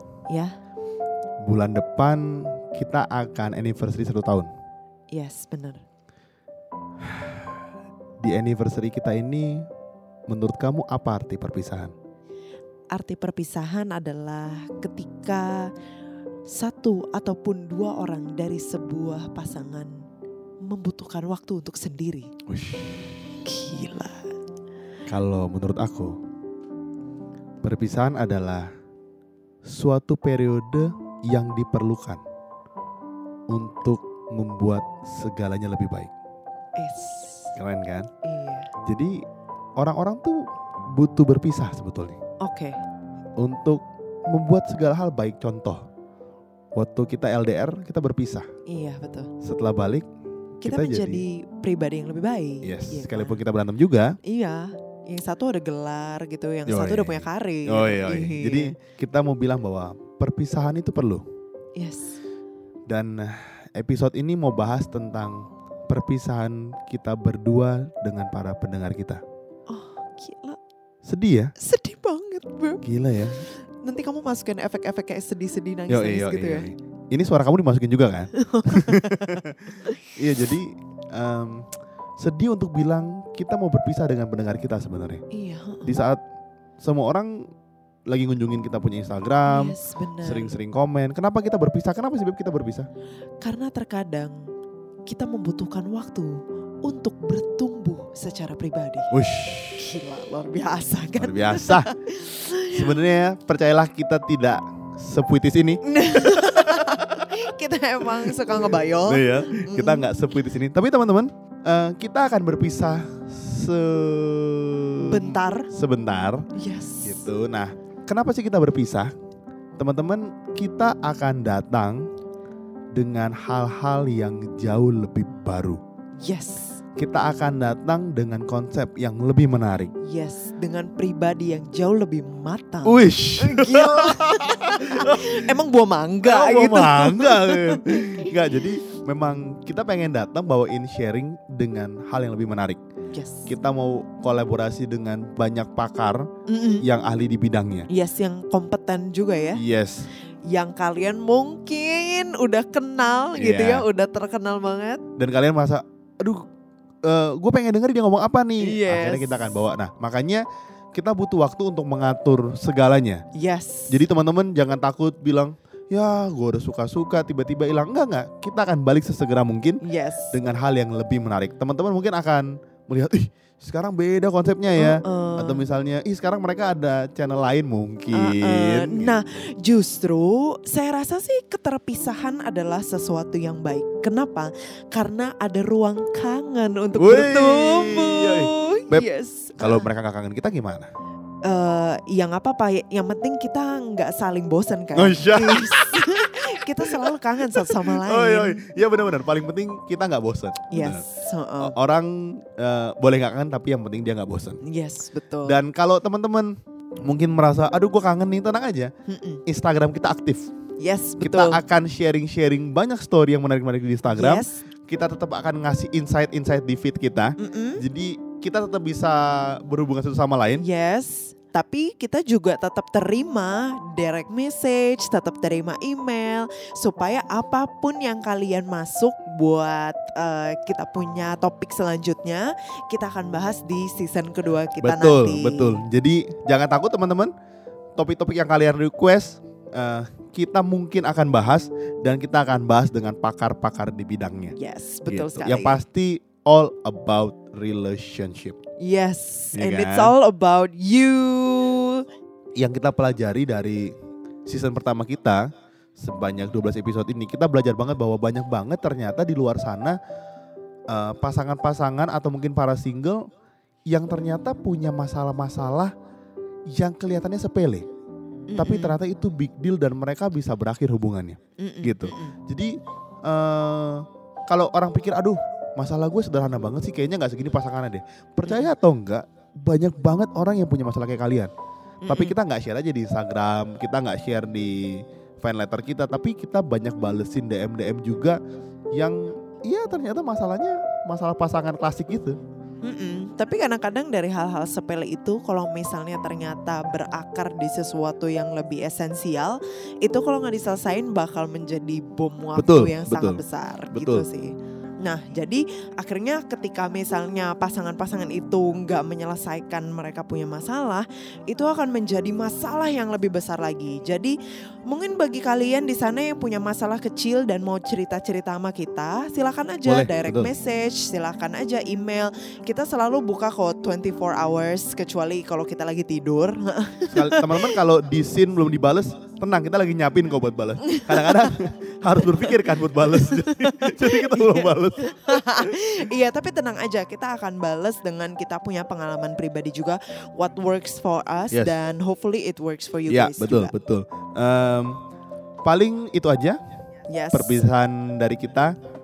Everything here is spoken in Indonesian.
Ya, Bulan depan kita akan anniversary satu tahun. yes, benar. Di anniversary kita ini, menurut kamu apa arti perpisahan? Arti perpisahan adalah ketika satu ataupun dua orang dari sebuah pasangan membutuhkan waktu untuk sendiri. Gila. Kalau menurut aku, perpisahan adalah suatu periode yang diperlukan untuk membuat segalanya lebih baik. Es. Keren kan? Iya. Jadi orang-orang tuh butuh berpisah sebetulnya Oke. untuk membuat segala hal baik. Contoh, waktu kita LDR kita berpisah. Iya, betul. Setelah balik Kita, Kita menjadi pribadi yang lebih baik. Yes, iya sekalipun kan? kita berantem juga. Iya. Yang satu ada gelar gitu, yang Yoi. satu udah punya karir. Iya. Oh, Jadi kita mau bilang bahwa perpisahan itu perlu. yes. Dan episode ini mau bahas tentang perpisahan kita berdua dengan para pendengar kita. Oh, gila. Sedih ya? Sedih banget, Beb. Gila ya. Nanti kamu masukin efek-efek kayak sedih-sedih Yoi, nangis-nangis yoi, gitu ya. yoi. Ini suara kamu dimasukin juga kan? iya, jadi em, sedih untuk bilang kita mau berpisah dengan pendengar kita sebenarnya. Iya. Di saat semua orang lagi ngunjungin kita punya Instagram, yes, benar. sering-sering komen. Kenapa kita berpisah? Kenapa sih Beb kita berpisah? Karena terkadang kita membutuhkan waktu untuk bertumbuh secara pribadi. Wush, Gila, luar biasa kan? luar biasa. Sebenarnya percayalah kita tidak sepuitis ini. kita emang suka ngebayol. Mm. Iya, Kita nggak sepuitis ini. Tapi teman-teman, eh, kita akan berpisah se- Bentar. sebentar Yes. gitu. Nah, kenapa sih kita berpisah? Teman-teman, kita akan datang dengan hal-hal yang jauh lebih baru. Yes. Kita akan datang dengan konsep yang lebih menarik. Yes, dengan pribadi yang jauh lebih matang. Wish. Gila. emang buah mangga gitu. enggak, enggak. Jadi memang kita pengen datang bawain sharing dengan hal yang lebih menarik. Yes. Kita mau kolaborasi dengan banyak pakar Mm-mm. yang ahli di bidangnya. Yes, yang kompeten juga ya. Yes, yang kalian mungkin udah kenal gitu Iya. ya, udah terkenal banget. dan kalian merasa, aduh, gue pengen denger dia ngomong apa nih. Yes. Akhirnya kita akan bawa. Nah, makanya kita butuh waktu untuk mengatur segalanya. Yes. Jadi teman-teman jangan takut bilang, ya gue udah suka-suka tiba-tiba hilang. Enggak, enggak. Kita akan balik sesegera mungkin yes. dengan hal yang lebih menarik. Teman-teman mungkin akan melihat, ih sekarang beda konsepnya ya. Uh-uh. Atau gitu. misalnya, ih sekarang mereka ada channel lain mungkin. Uh-uh. Nah, justru saya rasa sih keterpisahan adalah sesuatu yang baik. Kenapa? Karena ada ruang kangen untuk Wih, iya, bertumbuh. Beb, yes. Kalau mereka nggak kangen kita gimana? Eh, yang apa pak? Yang penting kita nggak saling bosan kan. Oh, iya. Yes. kita selalu kangen satu sama lain. Oh iya, iya benar-benar. Paling penting kita nggak bosan. Yes. Benar. Oh, uh-uh. O- Orang eh, boleh nggak kangen, tapi yang penting dia nggak bosan. Yes, betul. Dan kalau teman-teman mungkin merasa, aduh gue kangen nih, tenang aja. Mm-mm. Instagram kita aktif. Yes, Kita betul. akan sharing-sharing banyak story yang menarik-menarik di Instagram. Yes. Kita tetap akan ngasih insight-insight di feed kita. mm-mm. Jadi kita tetap bisa berhubungan satu sama Iya, lain. Yes, tapi kita juga tetap terima direct message, tetap terima email supaya apapun yang kalian masuk buat eh, kita punya topik selanjutnya kita akan bahas di season kedua kita betul, nanti. betul. Jadi jangan takut teman-teman. Topik-topik yang kalian request eh, kita mungkin akan bahas dan kita akan bahas dengan pakar-pakar di bidangnya. Yes, betul Gitu. sekali. Yang pasti all about relationship. Yes, Iya and kan? it's all about you. Yang kita pelajari dari season pertama kita sebanyak 12 episode ini kita belajar banget bahwa banyak banget ternyata di luar sana eh, pasangan-pasangan atau mungkin para single yang ternyata punya masalah-masalah yang kelihatannya sepele. tapi Mm-mm, ternyata itu big deal dan mereka bisa berakhir hubungannya. mm-mm, gitu. mm-mm. Jadi eh kalau orang pikir aduh masalah gue sederhana banget sih kayaknya nggak segini pasangannya deh. Percaya atau enggak banyak banget orang yang punya masalah kayak kalian. Tapi Mm-mm. kita nggak share aja di Instagram, kita nggak share di fan letter kita, tapi kita banyak balesin DM DM juga yang iya ternyata masalahnya masalah pasangan klasik gitu. Mm-mm. Tapi kadang-kadang dari hal-hal sepele itu kalau misalnya ternyata berakar di sesuatu yang lebih esensial, itu kalau nggak diselesain bakal menjadi bom waktu Betul, yang betul, sangat besar gitu betul. sih. Nah, jadi akhirnya ketika misalnya pasangan-pasangan itu nggak menyelesaikan mereka punya masalah, itu akan menjadi masalah yang lebih besar lagi. Jadi mungkin bagi kalian di sana yang punya masalah kecil dan mau cerita-cerita sama kita, silakan Boleh, aja direct betul. message, silakan aja email. Kita selalu buka kok 24 hours kecuali kalau kita lagi tidur. Sekali- teman-teman kalau di scene belum dibales tenang kita lagi nyiapin kok buat balas kadang-kadang harus berpikir kan buat balas jadi, jadi kita belum balas Iya, tapi tenang aja, kita akan bales dengan kita punya pengalaman pribadi juga what works for us Yes. dan hopefully it works for you ya guys betul juga. betul Em, paling itu aja Yes. perpisahan dari kita